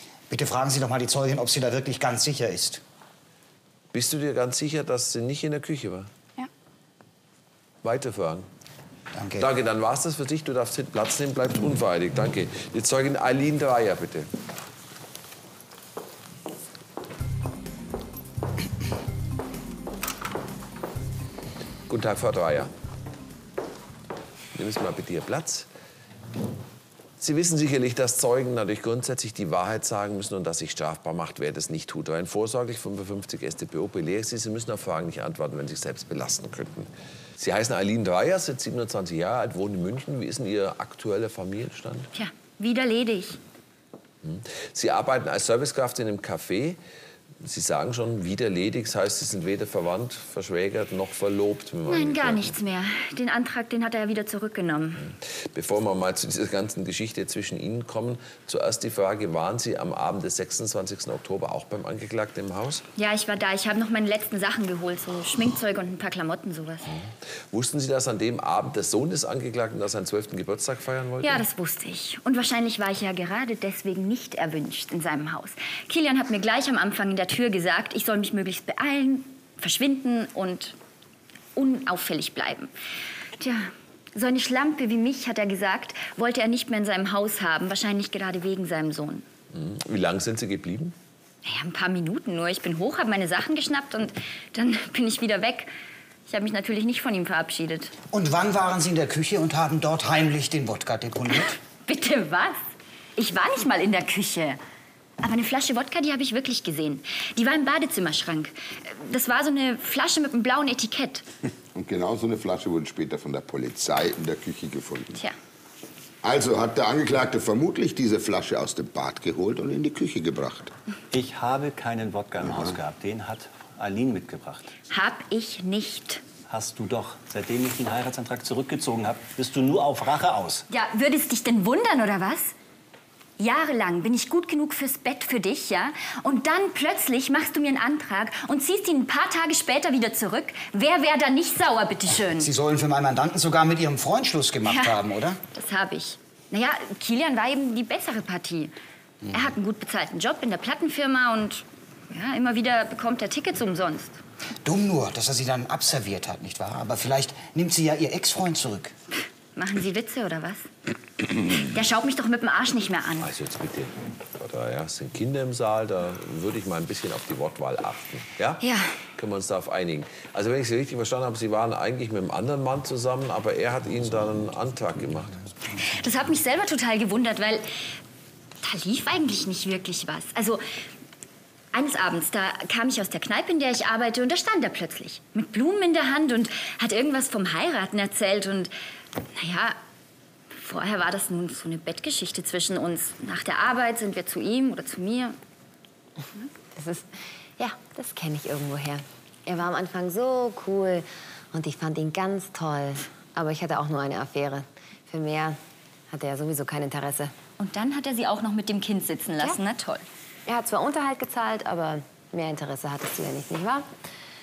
Bitte fragen Sie doch mal die Zeugin, ob sie da wirklich ganz sicher ist. Bist du dir ganz sicher, dass sie nicht in der Küche war? Ja. Weiterfragen. Danke. Danke, dann war's das für dich. Du darfst Platz nehmen, bleibst unvereidigt. Danke. Die Zeugin Eileen Dreier, bitte. Guten Tag, Frau Dreier. Nehmen Sie mal bitte Ihr Platz. Sie wissen sicherlich, dass Zeugen natürlich grundsätzlich die Wahrheit sagen müssen und dass sich strafbar macht, wer das nicht tut. Rein vorsorglich 55 StPO belehre ich Sie. Sie müssen auf Fragen nicht antworten, wenn Sie sich selbst belasten könnten. Sie heißen Eileen Dreier, sind 27 Jahre alt, wohnen in München. Wie ist denn Ihr aktueller Familienstand? Tja, wieder ledig. Sie arbeiten als Servicekraft in einem Café. Sie sagen schon, wieder ledig. Das heißt, Sie sind weder verwandt, verschwägert noch verlobt. Nein, gar nichts mehr. Den Antrag, den hat er ja wieder zurückgenommen. Bevor wir mal zu dieser ganzen Geschichte zwischen Ihnen kommen, zuerst die Frage, waren Sie am Abend des 26. Oktober auch beim Angeklagten im Haus? Ja, ich war da. Ich habe noch meine letzten Sachen geholt, so Schminkzeug und ein paar Klamotten, sowas. Wussten Sie, dass an dem Abend der Sohn des Angeklagten da seinen 12. Geburtstag feiern wollte? Ja, das wusste ich. Und wahrscheinlich war ich ja gerade deswegen nicht erwünscht in seinem Haus. Kilian hat mir gleich am Anfang in der Tür gesagt, ich soll mich möglichst beeilen, verschwinden und unauffällig bleiben. Tja, so eine Schlampe wie mich, hat er gesagt, wollte er nicht mehr in seinem Haus haben. Wahrscheinlich gerade wegen seinem Sohn. Hm. Wie lange sind Sie geblieben? Naja, ein paar Minuten nur. Ich bin hoch, habe meine Sachen geschnappt und dann bin ich wieder weg. Ich habe mich natürlich nicht von ihm verabschiedet. Und wann waren Sie in der Küche und haben dort heimlich den Wodka deponiert? Bitte was? Ich war nicht mal in der Küche. Aber eine Flasche Wodka, die habe ich wirklich gesehen. Die war im Badezimmerschrank. Das war so eine Flasche mit einem blauen Etikett. Und genau so eine Flasche wurde später von der Polizei in der Küche gefunden. Tja, Also hat der Angeklagte vermutlich diese Flasche aus dem Bad geholt und in die Küche gebracht. Ich habe keinen Wodka im Haus gehabt. Den hat Aline mitgebracht. hab ich nicht. Hast du doch. Seitdem ich den Heiratsantrag zurückgezogen habe, bist du nur auf Rache aus. Ja, würde es dich denn wundern, oder was? Jahrelang bin ich gut genug fürs Bett für dich, ja? Und dann plötzlich machst du mir einen Antrag und ziehst ihn ein paar Tage später wieder zurück. Wer wäre da nicht sauer, bitteschön? Sie sollen für meinen Mandanten sogar mit Ihrem Freund Schluss gemacht Ja. haben, oder? Das habe ich. Naja, Kilian war eben die bessere Partie. Er hat einen gut bezahlten Job in der Plattenfirma und ja, immer wieder bekommt er Tickets umsonst. Dumm nur, dass er sie dann abserviert hat, nicht wahr? Aber vielleicht nimmt sie ja ihr Ex-Freund zurück. Machen Sie Witze oder was? Der schaut mich doch mit dem Arsch nicht mehr an. Also jetzt bitte, Frau Dreier, es sind Kinder im Saal, da würde ich mal ein bisschen auf die Wortwahl achten. Ja? Ja. Können wir uns darauf einigen. Also wenn ich Sie richtig verstanden habe, Sie waren eigentlich mit einem anderen Mann zusammen, aber er hat Ihnen dann einen Antrag gemacht. Das hat mich selber total gewundert, weil da lief eigentlich nicht wirklich was. Also eines Abends, da kam ich aus der Kneipe, in der ich arbeite, und da stand er plötzlich mit Blumen in der Hand und hat irgendwas vom Heiraten erzählt. Und naja, vorher war das nun so eine Bettgeschichte zwischen uns. Nach der Arbeit sind wir zu ihm oder zu mir. Das ist, ja, das kenne ich irgendwoher. Er war am Anfang so cool und ich fand ihn ganz toll. Aber ich hatte auch nur eine Affäre. Für mehr hatte er sowieso kein Interesse. Und dann hat er sie auch noch mit dem Kind sitzen lassen. Na toll. Er hat zwar Unterhalt gezahlt, aber mehr Interesse hattest du ja nicht, nicht wahr?